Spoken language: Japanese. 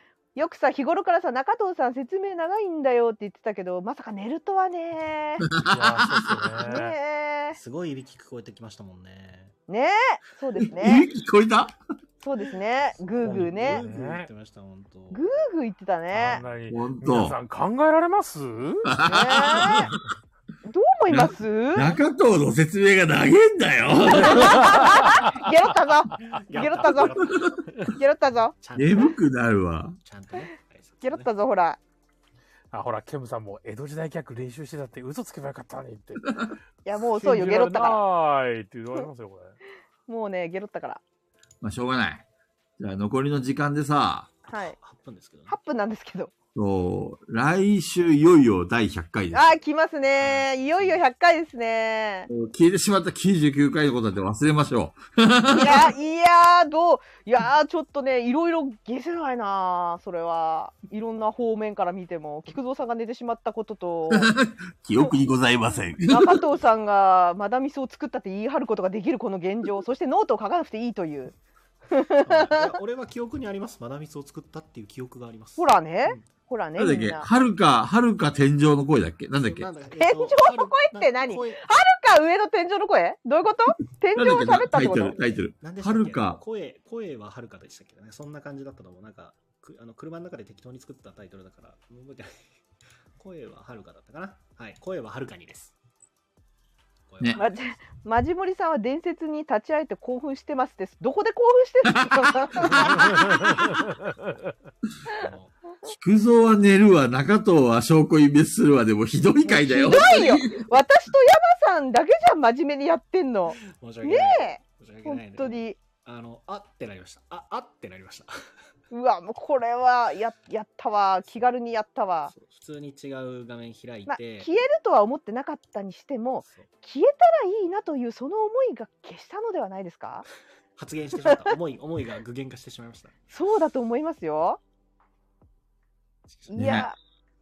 よくさ日頃からさ中藤さん説明長いんだよって言ってたけどまさか寝るとはねーといやーそうっすよね。ねすごいいびき聞こえてきましたもんね。ーねーそうですねえ、聞こえたそうですね。グーグーねグ。ーグー言ってました、本当。グーグー言ってたねあん。なに本皆当さん考えられますねえどう思います中藤の説明が長えんだよ。 ゲロったぞゲロったぞゲロったぞちゃんとね眠くなるわ。ちゃんとね。ゲロったぞほら。あ、ほら、ケムさんも江戸時代客練習してたって嘘つけばよかったのにって。いやもう遅いよ、信ゲじロらっれたかないって言われま すよ、これ。ら。もうね、ゲロったから。まあ、しょうがない。じゃあ、残りの時間でさ、はい。 8分ですけどね8。分なんですけど。そう、来週いよいよ第100回です。あー、来ますね。いよいよ100回ですね。もう消えてしまった99回のことだって忘れましょいや、いやー、どう、いやー、ちょっとね、いろいろ消せないなーそれは。いろんな方面から見ても、菊蔵さんが寝てしまったこ とと、う。記憶にございません。中藤さんがマダミスを作ったって言い張ることができるこの現状そしてノートを書かなくていいというはいいや俺は記憶にあります。マダミスを作ったっていう記憶があります。ほらねうんほらねなんだっみんけなははるか、はるか天井の声だっけなんだっけななんだっけ天井の声って何声るか上の天井の声どういうこと天井をんだっ喋けったタってイこトル、とタイトル。何でしたはっけるか、声声ははるかでしたっけねそんな感じだったと思うなんかくあの車の中で適当に作ったタイトルだから覚えてない 声ははるかだったかなはい声ははるかにです声はねまじマジモリさんは伝説に立ち会えて興奮してますですどこで興奮してるのあの菊蔵は寝るわ、中藤は証拠隠滅するわ、でもひどい回だよ。 ひどいよ私と山さんだけじゃん真面目にやってんの申し訳ねない、え申し訳ない本当にあのあってなりましたああってなりましたうわもうこれはややったわ気軽にやったわそう普通に違う画面開いまあ、て、消えるとは思ってなかったにしてもそう消えたらいいなというその思いが消したのではないですか発言してしまった思い思いが具現化してしまいましたそうだと思いますよ。いねや、